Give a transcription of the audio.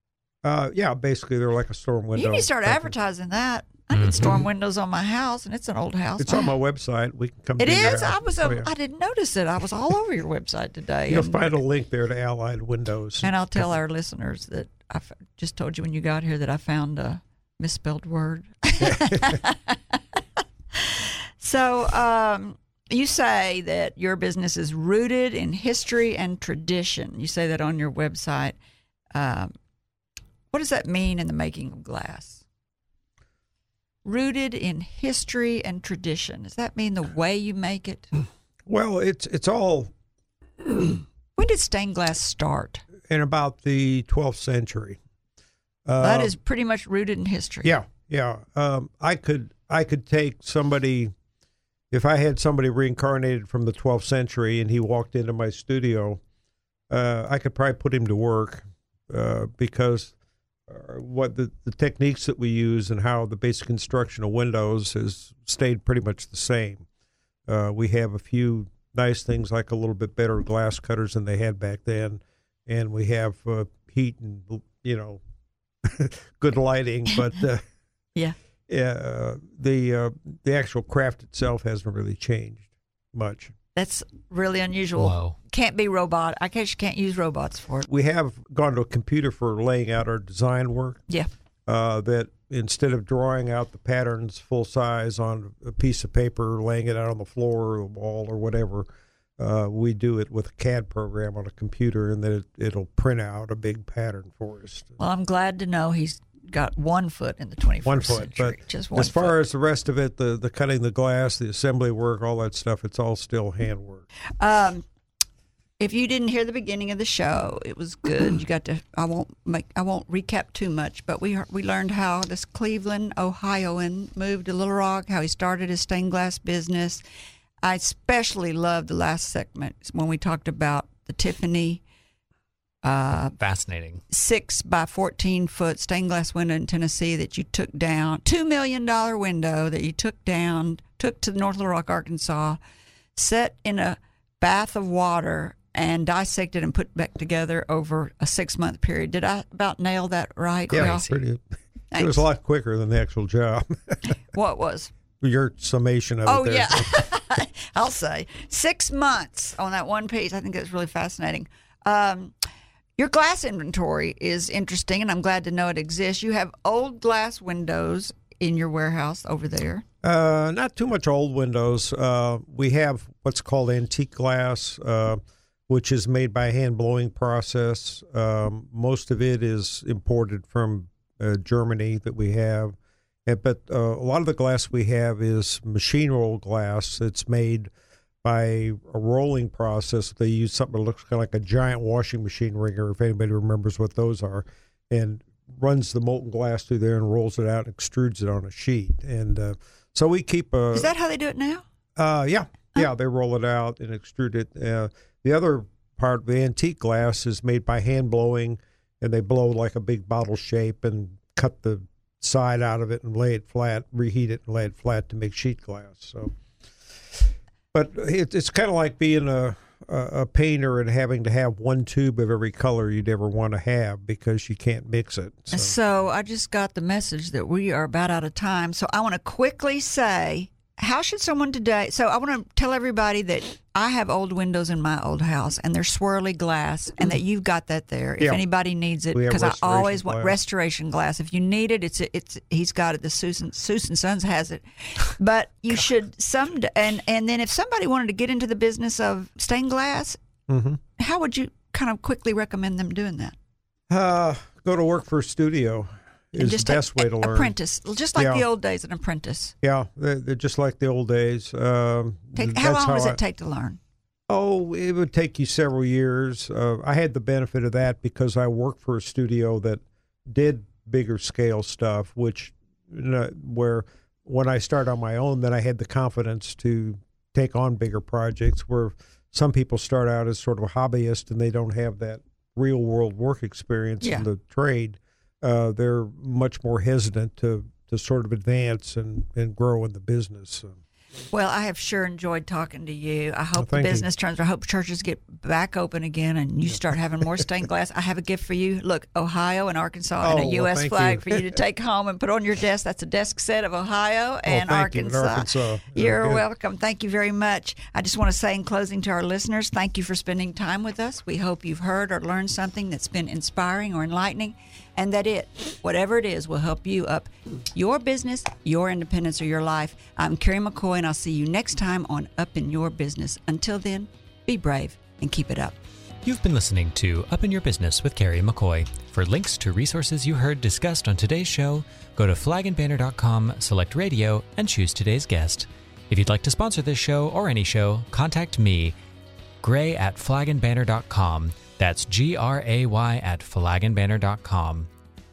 Uh, yeah, basically they're like a storm window. you need to start advertising that. I need storm windows on my house, and it's an old house. It's on my website. We can come. It is. to. I house. was. Oh, uh, yeah. I didn't notice it. I was all over your website today. You'll and, find a link there to Allied Windows. and I'll tell our listeners that I f- just told you when you got here that I found a misspelled word. so um, you say that your business is rooted in history and tradition. You say that on your website. Um, what does that mean in the making of glass? Rooted in history and tradition. Does that mean the way you make it? Well, it's it's all When did stained glass start? in about the 12th century. Uh, that is pretty much rooted in history. Yeah, yeah. Um, I could I could take somebody if I had somebody reincarnated from the 12th century and he walked into my studio, uh, I could probably put him to work uh, because what the, the techniques that we use and how the basic construction of windows has stayed pretty much the same. Uh, we have a few nice things like a little bit better glass cutters than they had back then, and we have uh, heat and you know good lighting, but uh, Yeah. uh, the uh, the actual craft itself hasn't really changed much. That's really unusual. Whoa. Can't be robot. I guess you can't use robots for it. We have gone to a computer for laying out our design work. Yeah. Uh, that instead of drawing out the patterns full size on a piece of paper, laying it out on the floor or the wall or whatever, uh, we do it with a CAD program on a computer, and then it, it'll print out a big pattern for us. Well, I'm glad to know he's got one foot in the 21st one foot. century. But just one as far foot. as the rest of it, the the cutting the glass, the assembly work, all that stuff, it's all still handwork. Um, if you didn't hear the beginning of the show, it was good. You got to. I won't make. I won't recap too much, but we we learned how this Cleveland, Ohioan, moved to Little Rock. How he started his stained glass business. I especially loved the last segment when we talked about the Tiffany uh, Fascinating. six by 14 foot stained glass window in Tennessee that you took down, $2 million window that you took down, took to North Little Rock, Arkansas, set in a bath of water and dissected and put back together over a six month period. Did I about nail that right? Ralph? pretty. It Thanks. was a lot quicker than the actual job. What was? Your summation of Oh, it. There. yeah. I'll say six months on that one piece. I think that's really fascinating. Um, your glass inventory is interesting, and I'm glad to know it exists. You have old glass windows in your warehouse over there. Uh, not too much old windows. Uh, we have what's called antique glass, uh, which is made by hand blowing process. Um, most of it is imported from uh, Germany that we have. But uh, a lot of the glass we have is machine roll glass. that's made by a rolling process. They use something that looks kind of like a giant washing machine wringer, if anybody remembers what those are, and runs the molten glass through there and rolls it out and extrudes it on a sheet. And uh, so we keep a. Is that how they do it now? Uh, yeah, yeah. They roll it out and extrude it. Uh, the other part, the antique glass, is made by hand blowing, and they blow like a big bottle shape and cut the side out of it and lay it flat, reheat it and lay it flat to make sheet glass. So, but it, it's kind of like being a, a a painter and having to have one tube of every color you'd ever want to have because you can't mix it. So, So I just got the message that we are about out of time. So I want to quickly say, how should someone today? So I want to tell everybody that I have old windows in my old house, and they're swirly glass, and that you've got that there. If Yeah. anybody needs it, because I always want glass. restoration glass. If you need it, it's it's he's got it. The Susan Susan Sons has it, but you should some and and then if somebody wanted to get into the business of stained glass, Mhm. how would you kind of quickly recommend them doing that? uh, go to work for a studio is just the best way to learn. Apprentice, just like Yeah. the old days, an apprentice. Yeah, they're, they're just like the old days. Um, Take, how long does I- it take to learn? Oh, it would take you several years. Uh, I had the benefit of that because I worked for a studio that did bigger scale stuff, which you know, where when I started on my own, then I had the confidence to take on bigger projects. Where some people start out as sort of a hobbyist and they don't have that real world work experience Yeah. in the trade. Uh, they're much more hesitant to to sort of advance and, and grow in the business. Well, I have sure enjoyed talking to you. I hope the thank you. business turns. I hope churches get back open again and you start having more stained glass. I have a gift for you. Look, Ohio and Arkansas and Oh, a U.S. thank flag you. for you to take home and put on your desk. That's a desk set of Ohio and Oh, thank you, Arkansas. Arkansas. You're welcome. Thank you very much. I just want to say in closing to our listeners, thank you for spending time with us. We hope you've heard or learned something that's been inspiring or enlightening, and that it, whatever it is, will help you up your business, your independence, or your life. I'm Carrie McCoy, and I'll see you next time on Up in Your Business. Until then, be brave and keep it up. You've been listening to Up in Your Business with Carrie McCoy. For links to resources you heard discussed on today's show, go to flagandbanner.com, select radio, and choose today's guest. If you'd like to sponsor this show or any show, contact me, gray at flagandbanner.com. That's G R A Y at flagandbanner.com.